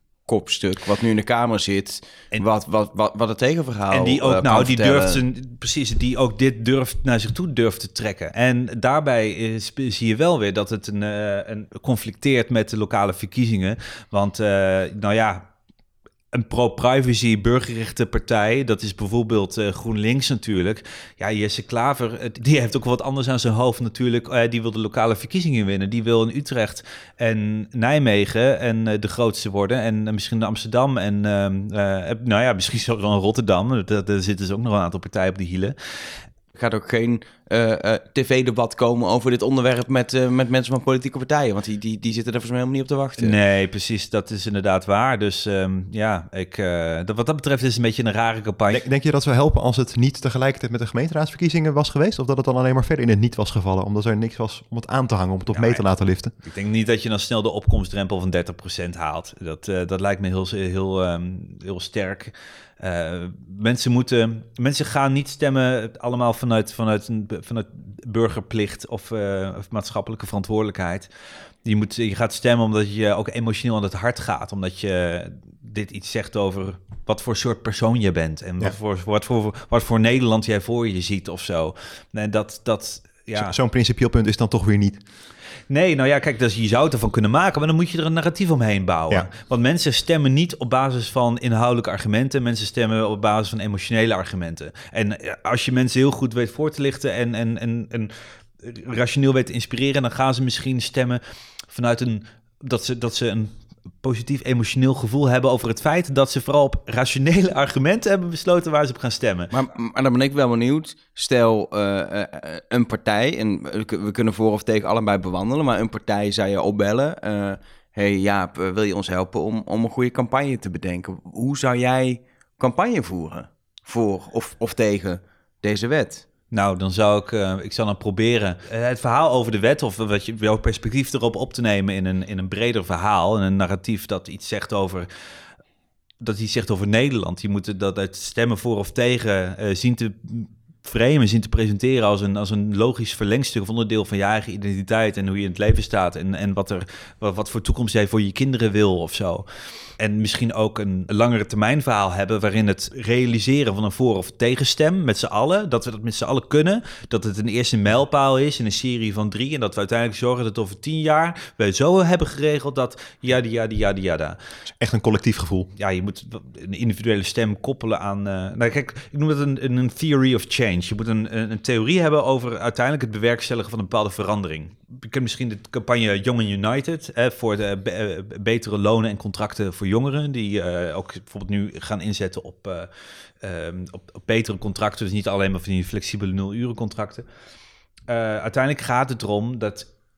kopstuk wat nu in de Kamer zit, en wat, wat, wat, wat het tegenverhaal En die ook, uh, nou, die durft zijn, precies, die ook dit durft naar zich toe durft te trekken. En daarbij is, zie je wel weer dat het een, uh, een conflicteert met de lokale verkiezingen. Want, uh, nou ja, een pro-privacy burgerrechte partij, dat is bijvoorbeeld uh, GroenLinks natuurlijk. Ja, Jesse Klaver, die heeft ook wat anders aan zijn hoofd natuurlijk. Uh, die wil de lokale verkiezingen winnen. Die wil in Utrecht en Nijmegen en de grootste worden. En misschien Amsterdam en ehm, nou ja, misschien zo Rotterdam. Daar zitten ze ook nog een aantal partijen op de hielen gaat ook geen tv-debat komen over dit onderwerp met, uh, met mensen van politieke partijen. Want die, die, die zitten er volgens mij helemaal niet op te wachten. Nee, precies. Dat is inderdaad waar. Dus um, ja, ik, wat dat betreft is het een beetje een rare campagne. Denk, denk, je dat zou helpen als het niet tegelijkertijd met de gemeenteraadsverkiezingen was geweest? Of dat het dan alleen maar verder in het niet was gevallen? Omdat er niks was om het aan te hangen, om het op ja, mee te laten liften? Ik denk niet dat je dan snel de opkomstdrempel van 30% haalt. Dat, dat lijkt me heel, heel, um, heel sterk. Uh, mensen, moeten, mensen gaan niet stemmen allemaal vanuit, vanuit, een, vanuit burgerplicht of, uh, of maatschappelijke verantwoordelijkheid. Je, moet, je gaat stemmen omdat je ook emotioneel aan het hart gaat. Omdat je dit iets zegt over wat voor soort persoon je bent. En ja. wat, voor, wat, voor, wat voor Nederland jij voor je ziet of zo. En dat, dat, ja. Zo'n principieel punt is dan toch weer niet. Nee, nou ja, kijk, dus je zou het ervan kunnen maken, maar dan moet je er een narratief omheen bouwen. Ja. Want mensen stemmen niet op basis van inhoudelijke argumenten, mensen stemmen op basis van emotionele argumenten. En als je mensen heel goed weet voor te lichten en, en, en, en rationeel weet te inspireren, dan gaan ze misschien stemmen vanuit een dat ze, dat ze een positief emotioneel gevoel hebben over het feit dat ze vooral op rationele argumenten hebben besloten waar ze op gaan stemmen. Maar, dan ben ik wel benieuwd. Stel uh, uh, een partij, en we kunnen voor of tegen allebei bewandelen, maar een partij zou je opbellen. Uh, hey Jaap, wil je ons helpen om, om een goede campagne te bedenken? Hoe zou jij campagne voeren voor of, of tegen deze wet? Nou, dan zou ik, uh, ik zal dan proberen uh, het verhaal over de wet of wat je, jouw perspectief erop op te nemen in een, in een breder verhaal, in een narratief dat iets zegt over dat iets zegt over Nederland. Je moet dat uit stemmen voor of tegen uh, zien te framen, zien te presenteren als een, als een logisch verlengstuk of onderdeel van je eigen identiteit en hoe je in het leven staat en, en wat, er, wat, wat voor toekomst jij voor je kinderen wil of zo. En misschien ook een langere termijn verhaal hebben waarin het realiseren van een voor- of tegenstem met z'n allen, dat we dat met z'n allen kunnen, dat het een eerste mijlpaal is in een serie van drie en dat we uiteindelijk zorgen dat over tien jaar we zo hebben geregeld dat ja, ja, ja, ja, ja. Echt een collectief gevoel. Ja, je moet een individuele stem koppelen aan. Uh, nou, kijk, ik noem het een, een theory of change. Je moet een, een, een theorie hebben over uiteindelijk het bewerkstelligen van een bepaalde verandering je kent misschien de campagne Young and United hè, voor de eh, betere lonen en contracten voor jongeren, die uh, ook bijvoorbeeld nu gaan inzetten op, um, op, op, betere contracten, dus niet alleen maar van die flexibele nul-uren contracten. uiteindelijk gaat het erom dat